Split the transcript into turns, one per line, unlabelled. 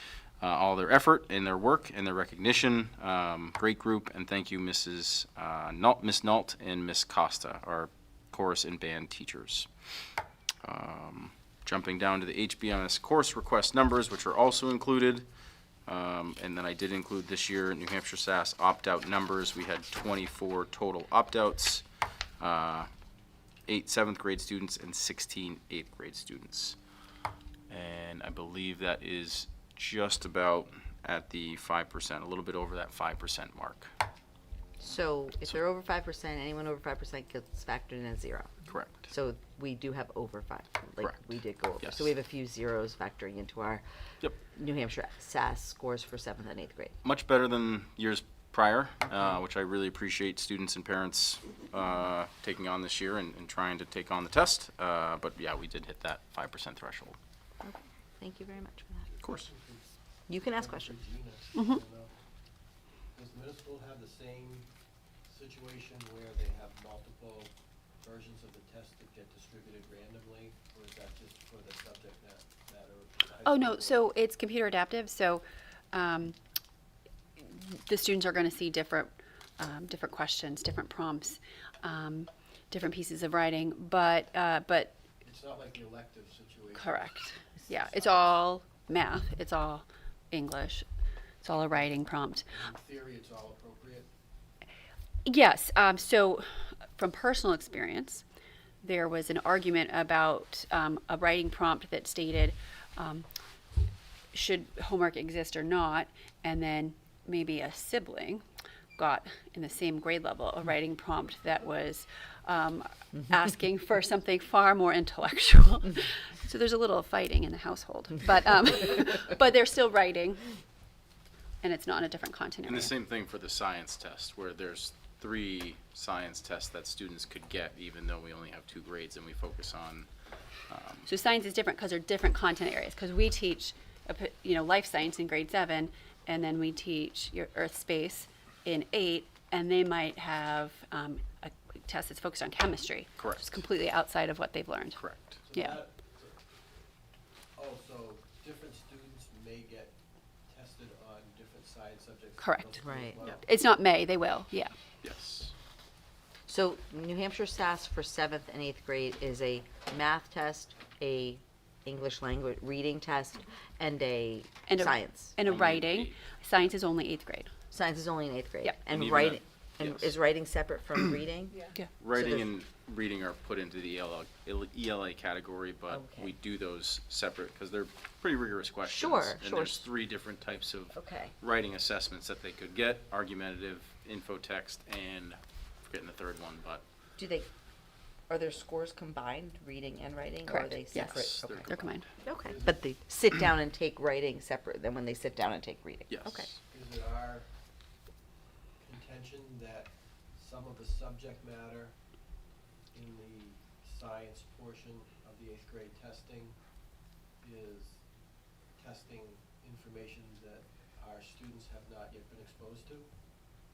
uh, all their effort and their work and their recognition. Um, great group, and thank you, Mrs. Uh, Nault, Miss Nault and Miss Costa, our chorus and band teachers. Um, jumping down to the HBMS course request numbers, which are also included. Um, and then I did include this year New Hampshire SAS opt-out numbers. We had 24 total opt-outs, uh, eight seventh grade students and 16 eighth grade students. And I believe that is just about at the 5%, a little bit over that 5% mark.
So if they're over five percent, anyone over five percent gets factored in as zero.
Correct.
So we do have over five, like
Correct.
we did go over.
Yes.
So we have a few zeros factoring into our
Yep.
New Hampshire SAS scores for seventh and eighth grade.
much better than years prior, uh, which I really appreciate students and parents uh, taking on this year and, and trying to take on the test. Uh, but yeah, we did hit that 5% threshold.
Okay. Thank you very much for that.
Of course.
You can ask questions.
Mm-hmm.
Does middle school have the same situation where they have multiple versions of the test that get distributed randomly? Or is that just for the subject ma- matter? of the high
Oh, no,
school
so it's computer adaptive, so um, the students are going to see different, um, different questions, different prompts, um, different pieces of writing, but, uh, but,
board? It's not like the elective situation.
correct. Yeah, it's all math, it's all English, it's all a writing prompt.
In theory, it's all appropriate.
Yes. Um, so, from personal experience, there was an argument about um, a writing prompt that stated um, should homework exist or not, and then maybe a sibling got in the same grade level a writing prompt that was um, asking for something far more intellectual. so there's a little fighting in the household, but um, but they're still writing, and it's not in a different content
And
area.
the same thing for the science test, where there's three science tests that students could get, even though we only have two grades and we focus on.
So science is different because they're different content areas. Because we teach, a p- you know, life science in grade seven, and then we teach your earth space in eight, and they might have um, a test that's focused on chemistry.
Correct.
It's completely outside of what they've learned.
Correct.
So
Yeah.
that- so- Oh, so different students may get tested on different science subjects. in
Correct.
middle school as
Right.
well?
It's not May. They will. Yeah.
Yes.
So New Hampshire SAS for seventh and eighth grade is a math test, a English language reading test, and a
And a-
science.
And a
Only
writing.
eight.
Science is only eighth grade.
science is only in eighth grade.
Yeah.
And
And
even
writing,
that-
and
yes.
is writing separate from reading? Yeah.
Yeah.
Writing
there's-
and reading are put into the E ELA, ELA category, but
Okay.
we do those separate because they're pretty rigorous questions.
Sure,
And
sure.
there's three different types of
Okay.
writing assessments that they could get: argumentative, info text, and forgetting the third one, but
Do they, are their scores combined, reading and writing? Or are
Correct.
they
Yes.
separate?
Yes, they're
Okay.
They're combined.
Okay, but they sit down and take writing separate than when they sit down and take reading?
yes.
Okay,
Is it our contention that some of the subject matter in the science portion of the eighth grade testing is testing information that our students have not yet been exposed to?